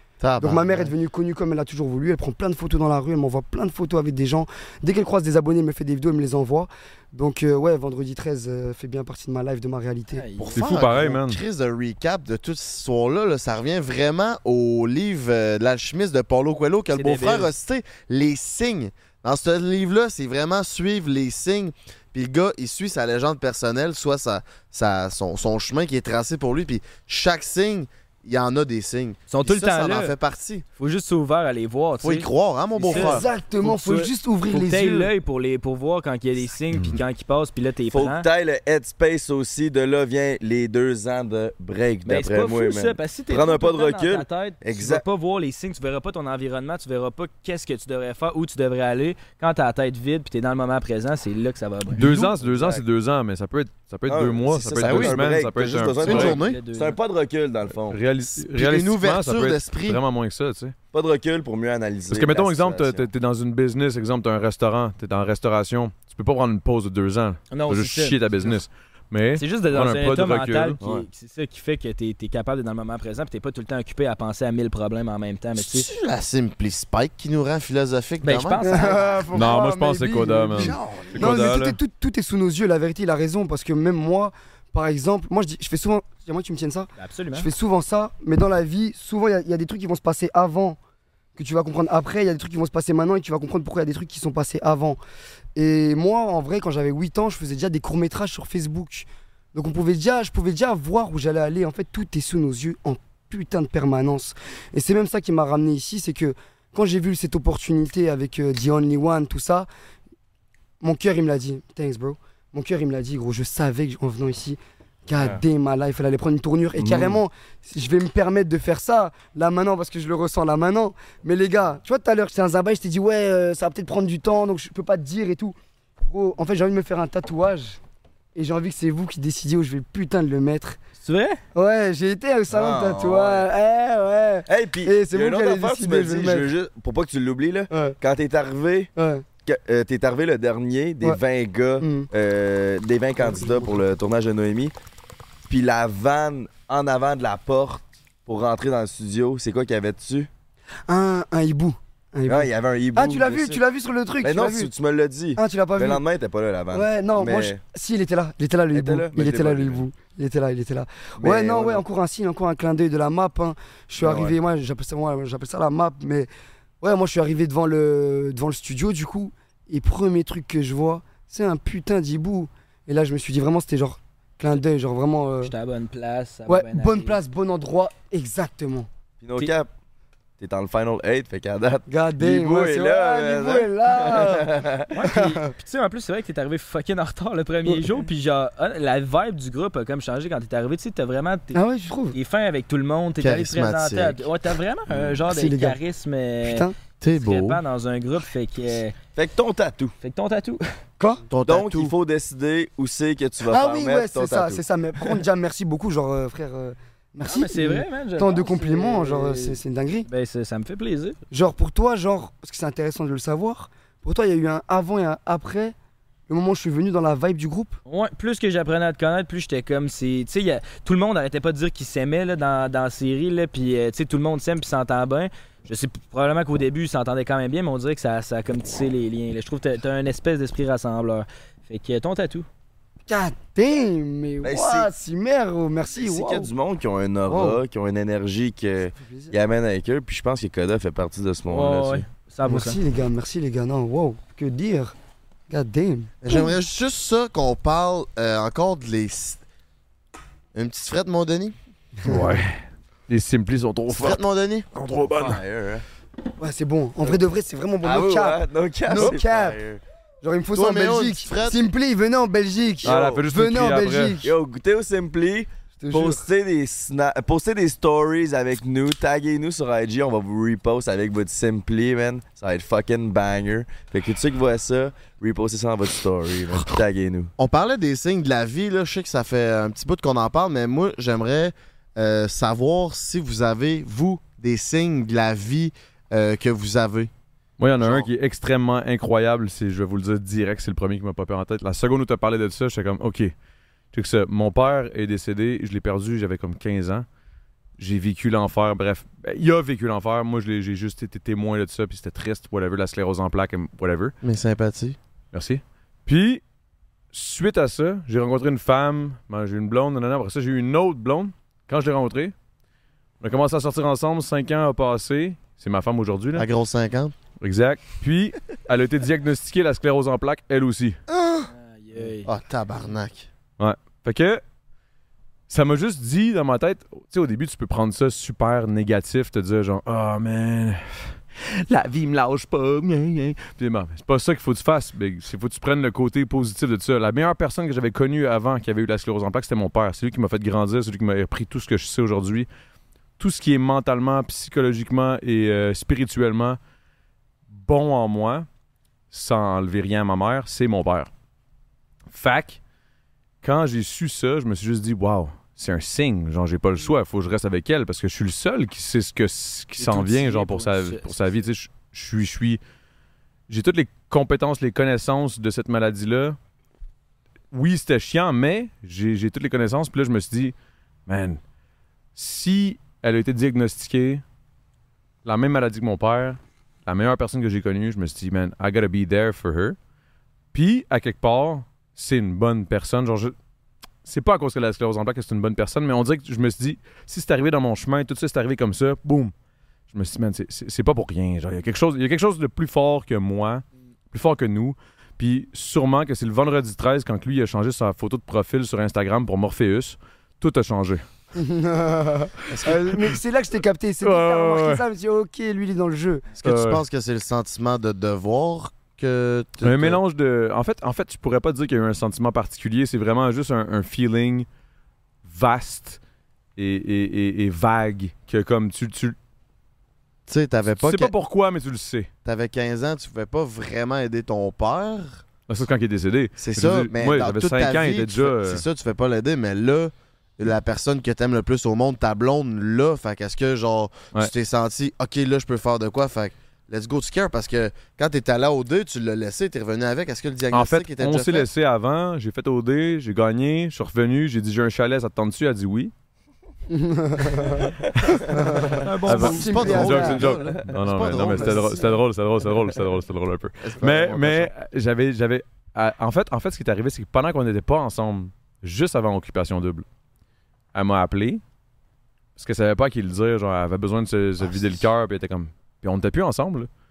Ah bah, Donc ma mère est devenue connue comme elle a toujours voulu. Elle prend plein de photos dans la rue, elle m'envoie plein de photos avec des gens. Dès qu'elle croise des abonnés, elle me fait des vidéos, elle me les envoie. Donc euh, ouais, vendredi 13 euh, fait bien partie de ma life, de ma réalité. Pour C'est faire fou un pareil, gros man. crise de recap de toute cette histoire-là, là, ça revient vraiment au livre euh, de l'alchimiste de Paulo Coelho que le C'est beau-frère débile. a cité, Les signes. Dans ce livre-là, c'est vraiment suivre les signes. Puis le gars, il suit sa légende personnelle, soit sa, sa- son, son chemin qui est tracé pour lui. Puis chaque signe, il y en a des signes. Ils sont Puis tout le ça, ça temps en là. fait partie. Faut juste s'ouvrir à les voir. tu Faut y sais. croire, hein, mon C'est beau-frère? Exactement, Faut faut, que tu- juste ouvrir Faut que les t'aies yeux. l'œil pour, les- pour voir quand il y a des signes, puis quand ils passent, puis là, t'es Faut prends. que t'ailles le headspace aussi. De là vient les deux ans de break, Ben, c'est d'après pas moi, fou, man. ça, parce que si t'es Prendre un trop pas de tout le temps dans recul. ta tête, Exact. tu vas pas voir les signes, tu verras pas ton environnement, tu verras pas qu'est-ce que tu devrais faire, où tu devrais aller. Quand t'as la tête vide, puis t'es dans le moment présent, c'est là que ça va bien. Deux ans, c'est deux ans, c'est deux ans, mais ça peut être, ça peut être Ah, deux mois, c'est ça ça, peut ça être deux oui, un semaines, break, ça peut t'as être juste un besoin C'est une Ouais. break. journée. C'est un pas de recul, dans le fond. Réalis- Puis une Réalistiquement, ça ouverture peut être d'esprit. vraiment moins que ça, tu sais. Pas de recul pour mieux analyser. Parce que, mettons, la exemple, t'es- situation. t'es t'es dans une business, exemple, t'as un restaurant, t'es en restauration, tu peux pas prendre une pause de deux ans. Non, T'as c'est juste ça. chier ta business. Mais, C'est juste d'être dans Prendre un un pas de état recul. mental qui, Ouais. qui- c'est ça qui fait que t'es es capable d'être dans le moment présent, puis t'es pas tout le temps occupé à penser à mille problèmes en même temps. Mais tu sais, C'est-tu la Simply Spike qui nous rend philosophique? ben, de je même? pense. non, moi, je pense que c'est Koda, man. C'est Non, mais Koda, tout là. est, tout- tout est sous nos yeux, la vérité, il a raison. Parce que même moi, par exemple, moi je, dis, je fais souvent, moi tu me tiennes ça, Absolument. je fais souvent ça, mais dans la vie, souvent il y a- il y, a des trucs qui vont se passer avant que tu vas comprendre après, il y a des trucs qui vont se passer maintenant et tu vas comprendre pourquoi il y a des trucs qui sont passés avant. Et moi, en vrai, quand j'avais 8 ans, je faisais déjà des courts-métrages sur Facebook. Donc on pouvait déjà, je pouvais déjà voir où j'allais aller. En fait, tout est sous nos yeux en putain de permanence. Et c'est même ça qui m'a ramené ici, c'est que quand j'ai vu cette opportunité avec euh, The Only One, tout ça, mon cœur, il me l'a dit. Thanks, bro. Mon cœur, il me l'a dit, gros. Je savais qu'en venant ici, God damn, ma life, elle allait prendre une tournure. Et carrément, je vais me permettre de faire ça là maintenant parce que je le ressens là maintenant. Mais les gars, tu vois, tout à l'heure, j'étais dans un bail, je t'ai dit, ouais, euh, ça va peut-être prendre du temps, donc je peux pas te dire et tout. Gros, en fait, j'ai envie de me faire un tatouage. Et j'ai envie que c'est vous qui décidiez où je vais putain de le mettre. C'est vrai? Ouais, j'ai été au salon Ah, de tatouage. Ouais, Hey, puis, Eh, c'est il y a une vous qui autre allez affaire que tu me décider, je dis, vais je le veux juste, pour pas que tu l'oublies, là, ouais. quand t'es arrivé, Ouais, ouais. que- euh, t'es arrivé le dernier des 20 Ouais. gars, Mm. euh, des 20 candidats pour le tournage de Noémie, puis la vanne en avant de la porte pour rentrer dans le studio, c'est quoi qu'il y avait dessus? Un, un hibou. Un hibou. Ah, il y avait un hibou. ah, tu l'as je vu, sais. tu l'as vu sur le truc. Mais tu non, l'as tu, vu. tu me l'as dit. Ah, tu l'as pas Le vu. lendemain, t'es pas là, la vanne. Ouais, non, Mais- moi, je- si, il était là, il était là, le Il hibou. était là, mais il je était l'ai là, pas le vu. hibou. Il était là, il était là. Mais ouais, non, ouais, voilà. encore un signe, encore un clin d'œil de la map. hein. Je suis Mais arrivé, moi, j'appelle ça, moi, j'appelle ça la map, mais ouais, moi, je suis arrivé devant le, devant le studio, du coup, et premier truc que je vois, c'est un putain d'hibou. Et là, je me suis dit vraiment, c'était genre clin d'œil, genre vraiment. euh, J'étais à la bonne place. ça va Ouais, bien bonne aller. place, bon endroit, exactement. Puis nos cap, t'es dans le final 8, fait qu'à date. Regardez, L'hibou moi, est c'est- là, Ah, mais- l'hibou est là. Ouais, puis, puis tu sais, en plus, c'est vrai que t'es arrivé fucking en retard le premier jour, puis genre, hon- la vibe du groupe a comme changé quand t'es arrivé. Tu sais, t'as vraiment. T'es, Ah ouais, je trouve. t'es fin avec tout le monde, t'es allé te présenter. à- Charismatique. Ouais, t'as vraiment un genre Merci, de les gars. charisme euh, Putain. T'es beau. discrépant dans un groupe, fait que. euh, Fait que ton tatou. Fait que ton tatou. Ton Donc, tatou. il faut décider où c'est que tu vas Ah faire oui, mettre ouais, ton c'est ça, tatou. c'est ça. Mais par contre, déjà, merci beaucoup, genre, euh, frère. euh, merci. Ah, mais c'est vrai, man. je Tant de pense, compliments, c'est- genre, euh, c'est c'est une dinguerie. Ben, c'est- ça me fait plaisir. Genre pour toi, genre, parce que c'est intéressant de le savoir, pour toi, il y a eu un avant et un après, le moment où je suis venu dans la vibe du groupe. Ouais, plus que j'apprenais à te connaître, plus j'étais comme c'est, tu sais, y a- tout le monde arrêtait pas de dire qu'ils s'aimaient là, dans, dans la série là, puis euh, tu sais tout le monde s'aime puis s'entend bien. Je sais p- probablement qu'au début ils s'entendaient quand même bien, mais on dirait que ça, ça a comme tissé les liens. là. Je trouve que t'as- t'as un espèce d'esprit rassembleur. Fait que euh, ton tatou. God damn, mais Ben, waouh, si merde, oh, merci, C'est wow. qu'il y a du monde qui ont un aura, Wow. qui ont une énergie que- Ça fait plaisir. qu'ils amènent avec eux. Puis je pense que Koda fait partie de ce monde-là. Ouais, tu ouais, sais. 100%. Merci les gars, merci les gars, non, wow, que dire. God damn. J'aimerais juste ça qu'on parle euh, encore de les. Une petite frette, mon Denis? Ouais. Les Simplis sont trop Petite forts. frette, mon Denis? Trop bonnes. Fire, hein. Ouais, c'est bon, en vrai de vrai, c'est vraiment bon. Ah le oui, cap. ouais, no cap. No c'est cap. fire. Genre, il me faut Toi, ça en Méo, une Belgique. petite frette. Simply, venez en Belgique. Ah, là, fais juste nous venez en crier après. Belgique. Yo, goûtez au Simply. je te jure. Postez des, sna- postez des stories avec nous, taguez-nous sur IG, on va vous repost avec votre Simply, man. Ça va être fucking banger. Fait que tu sais qui voit ça, repostez ça dans votre story, man. puis Taguez-nous. On parlait des signes de la vie, là. Je sais que ça fait un petit bout qu'on en parle, mais moi, j'aimerais euh, savoir si vous avez, vous, des signes de la vie euh, que vous avez. Moi, il y en a un Genre. qui est extrêmement incroyable. C'est, je vais vous le dire direct, c'est le premier qui m'a popé en tête. La seconde où tu as parlé de ça, j'étais comme, OK, check ça. Mon père est décédé, je l'ai perdu, j'avais comme 15 ans. J'ai vécu l'enfer, bref. ben, Il a vécu l'enfer. Moi, je l'ai- j'ai juste été témoin de ça, puis c'était triste, whatever, la sclérose en plaques, whatever. Mes sympathies. Merci. Puis, suite à ça, j'ai rencontré une femme, ben, j'ai eu une blonde, nanana. après ça, j'ai eu une autre blonde. Quand je l'ai rencontrée, on a commencé à sortir ensemble, 5 ans a passé. C'est ma femme aujourd'hui, là. La grosse 50. Exact. Puis, elle a été diagnostiquée la sclérose en plaques, elle aussi. Ah, tabarnak. Fait que, ça m'a juste dit dans ma tête, tu sais, au début, tu peux prendre ça super négatif, te dire genre, oh man, la vie me lâche pas, gna, gna. Puis, bon, c'est pas ça qu'il faut que tu fasses, big. C'est faut que tu prennes le côté positif de ça. La meilleure personne que j'avais connue avant qui avait eu la sclérose en plaques, c'était mon père. C'est lui qui m'a fait grandir, c'est lui qui m'a appris tout ce que je sais aujourd'hui. Tout ce qui est mentalement, psychologiquement et euh, spirituellement bon en moi, sans enlever rien à ma mère, c'est mon père. Fac, quand j'ai su ça, je me suis juste dit, waouh, c'est un signe. Genre, j'ai pas le choix, faut que je reste avec elle parce que je suis le seul qui sait ce que, ce qui T'es s'en vient, outillé genre, pour pour sa, le- pour sa vie. Tu sais, je je suis, je suis. J'ai toutes les compétences, les connaissances de cette maladie-là. Oui, c'était chiant, mais j'ai j'ai toutes les connaissances. Puis là, je me suis dit, man, si elle a été diagnostiquée la même maladie que mon père, la meilleure personne que j'ai connue, je me suis dit, man, I gotta be there for her. Puis, à quelque part, c'est une bonne personne. Genre, je- c'est pas à cause que la sclérose en plaques que c'est une bonne personne, mais on dirait que je me suis dit, si c'est arrivé dans mon chemin, tout ça c'est arrivé comme ça, boum. Je me suis dit, man, c'est- c'est c'est pas pour rien. Genre, il y, a quelque chose- il y a quelque chose de plus fort que moi, plus fort que nous. Puis, sûrement que c'est le vendredi 13, quand lui il a changé sa photo de profil sur Instagram pour Morpheus, tout a changé. Euh, mais c'est là que je t'ai capté. C'est Ouais, là que t'as remarqué ouais, ouais. ça. Je me suis dit, ok, lui, il est dans le jeu. Est-ce que tu Euh. penses que c'est le sentiment de devoir que tu. Un mélange de. En fait, en fait, je pourrais pas dire qu'il y a eu un sentiment particulier. C'est vraiment juste un, un feeling vaste et, et- et- et vague que comme tu, tu, Tu sais, t'avais tu pas. sais que- pas pourquoi, mais tu le sais. T'avais 15 ans, tu pouvais pas vraiment aider ton père. Ah, Ça, c'est quand il est décédé. C'est Je ça, veux dire, mais moi, dans j'avais toute 5 ta ans, il vie, était tu déjà, fais- euh, C'est ça, tu fais pas l'aider, mais là, la personne que t'aimes le plus au monde, ta blonde, là, fait qu'est-ce que, genre, Ouais. tu t'es senti, OK, là, je peux faire de quoi, fait que, let's go, tu care, parce que quand t'es allé au 2, tu l'as laissé, t'es revenu avec, est-ce que le euh, En diagnostic fait, était on déjà s'est fait? laissé avant. J'ai fait OD, j'ai gagné, je suis revenu, j'ai dit j'ai un chalet, ça te tente-tu Elle a dit oui. Un bon Ah bah, petit c'est pas C'est plaisir. une drôle, joke, c'est une joke. Non, non, pas mais, non, drôle, mais c'était mais drôle, c'est- c'était drôle, c'était drôle, c'était drôle, c'était drôle, c'était drôle un peu. Est-ce que- Mais, mon mais euh, j'avais, j'avais, à- en fait, en fait, ce qui est arrivé, c'est que pendant qu'on n'était pas ensemble, juste avant Occupation Double, elle m'a appelé parce qu'elle savait pas à qui le dire. Genre, elle avait besoin de se, se Ah, vider le c'est- cœur, puis elle était comme, puis on n'était plus ensemble. là.